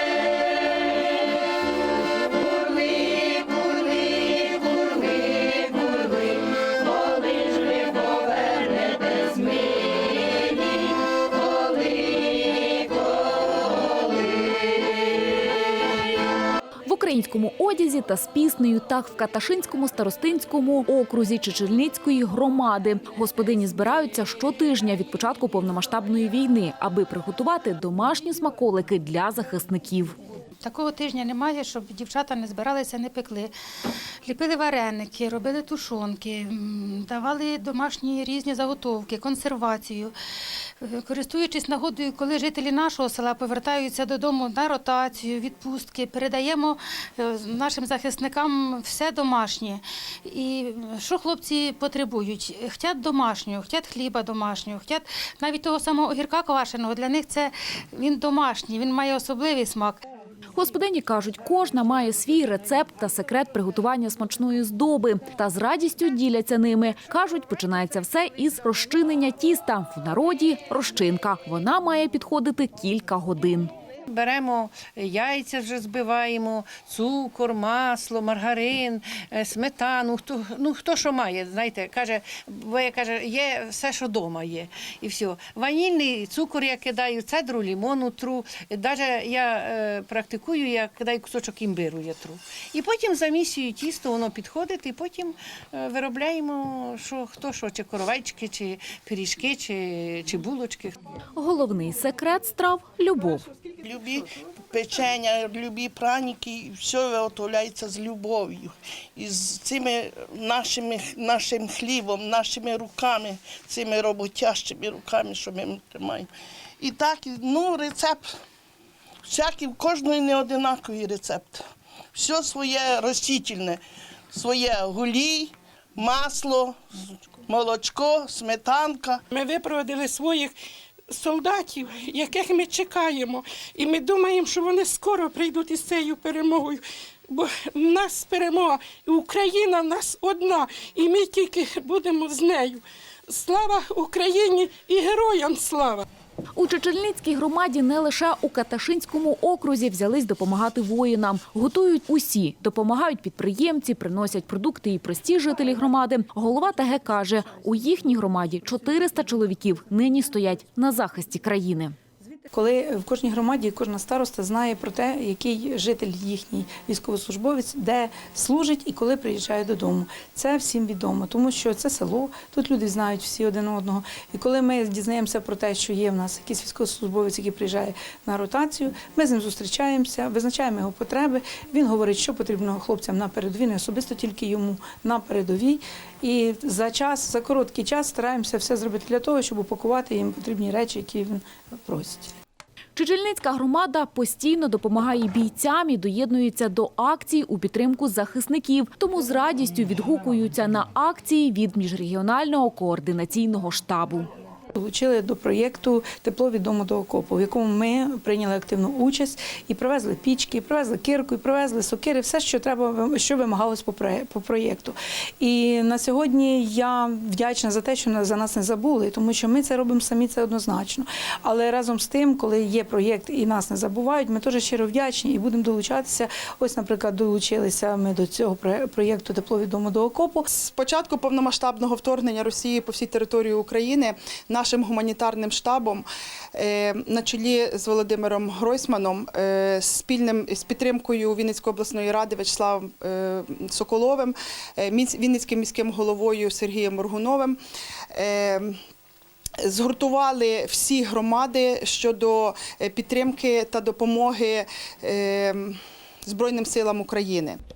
Українському одязі та з піснею так в Каташинському старостинському окрузі Чечельницької громади. Господині збираються щотижня від початку повномасштабної війни, аби приготувати домашні смаколики для захисників. Такого тижня немає, щоб дівчата не збиралися, не пекли. Ліпили вареники, робили тушонки, давали домашні різні заготовки, консервацію. Е, Користуючись нагодою, коли жителі нашого села повертаються додому на ротацію, відпустки, передаємо е, нашим захисникам все домашнє. І що хлопці потребують? Хотять домашнього, хотять хліба домашнього, хотять навіть того самого огірка квашеного. Для них це він домашній, він має особливий смак. Господині кажуть, кожна має свій рецепт та секрет приготування смачної здоби та з радістю діляться ними. кажуть, починається все із розчинення тіста. В народі розчинка. Вона має підходити кілька годин. Беремо яйця, вже збиваємо, цукор, масло, маргарин, е, сметану. Хто ну хто що має, знаєте, каже, бо я каже, є все, що вдома є, і все. Ванільний цукор я кидаю, цедру лімону тру. Навіть я е, практикую, я кидаю кусочок імбиру, я тру. І потім замісюю тісто, воно підходить, і потім е, виробляємо, що хто що, чи коровайчики, чи пиріжки, чи, чи булочки. Головний секрет страв любов. Любі печення, любі праніки, все виготовляється з любов'ю. І з цими нашими, нашим хлібом, нашими руками, цими роботящими руками, що ми тримаємо. І так, ну, рецепт. Всякий, в кожної не одинаковий рецепт. Все своє ростительне, своє гулій, масло, молочко, сметанка. Ми випроводили своїх солдатів, яких ми чекаємо. І ми думаємо, що вони скоро прийдуть із цією перемогою. Бо в нас перемога, Україна в нас одна, і ми тільки будемо з нею. Слава Україні і героям слава! У Чечельницькій громаді не лише у Каташинському окрузі взялись допомагати воїнам. Готують усі, допомагають підприємці, приносять продукти і прості жителі громади. Голова ТГ каже, у їхній громаді 400 чоловіків нині стоять на захисті країни. Коли в кожній громаді кожна староста знає про те, який житель їхній військовослужбовець де служить і коли приїжджає додому. Це всім відомо, тому що це село, тут люди знають всі один одного. І коли ми дізнаємося про те, що є в нас якийсь військовослужбовець, який приїжджає на ротацію, ми з ним зустрічаємося, визначаємо його потреби. Він говорить, що потрібно хлопцям на передовій, не особисто тільки йому на передовій. І за час, за короткий час стараємося все зробити для того, щоб упакувати їм потрібні речі, які він просить. Чечельницька громада постійно допомагає бійцям і доєднується до акцій у підтримку захисників. Тому з радістю відгукуються на акції від міжрегіонального координаційного штабу. Долучили до проєкту Тепло від дому до окопу, в якому ми прийняли активну участь і привезли пічки, і привезли кирку, і привезли сокири, все, що треба, що вимагалось по проєкту. І на сьогодні я вдячна за те, що за нас не забули, тому що ми це робимо самі, це однозначно. Але разом з тим, коли є проєкт і нас не забувають, ми теж щиро вдячні і будемо долучатися. Ось, наприклад, долучилися ми до цього проєкту Тепло від дому до окопу. З початку повномасштабного вторгнення Росії по всій території України нашим гуманітарним штабом е, на чолі з Володимиром Гройсманом е, спільним з підтримкою Вінницької обласної ради Вячеславом е, Соколовим, Вінницьким міським головою Сергієм Моргуновим. Згуртували всі громади щодо підтримки та допомоги Збройним силам України.